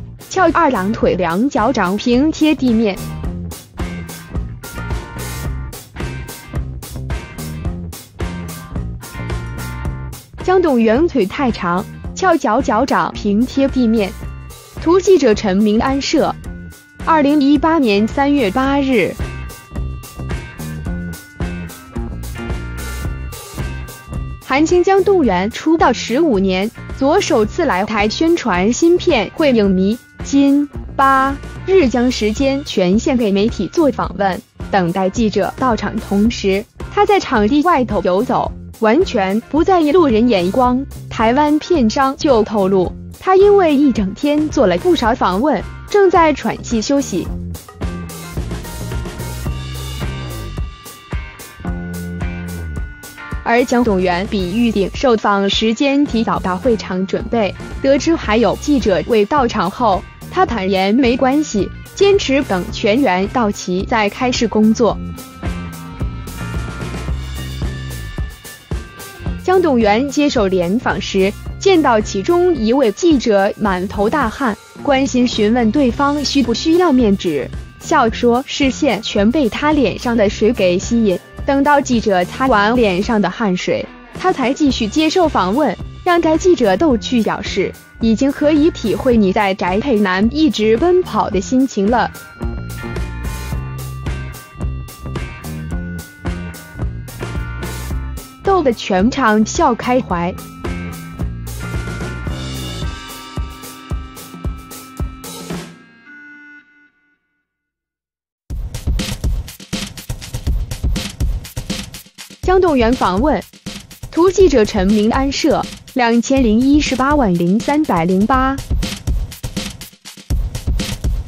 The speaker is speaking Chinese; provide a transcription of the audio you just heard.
翘二郎腿，两脚掌平贴地面。江董源腿太长，翘脚脚掌平贴地面。图记者陈明安摄。二零一八年三月八日。韩青江动员出道十五年，昨首次来台宣传新片，会影迷今八日将时间全献给媒体做访问，等待记者到场。同时，他在场地外头游走，完全不在意路人眼光。台湾片商就透露，他因为一整天做了不少访问，正在喘气休息。而江董源比预定受访时间提早到会场准备，得知还有记者未到场后，他坦言没关系，坚持等全员到齐再开始工作。江董源接受联访时，见到其中一位记者满头大汗，关心询问对方需不需要面纸，笑说视线全被他脸上的水给吸引。等到记者擦完脸上的汗水，他才继续接受访问，让该记者逗趣表示，已经可以体会你在宅配男一直奔跑的心情了，逗得全场笑开怀。江动员访问，图记者陈明安摄，两千零一十八万零三百零八。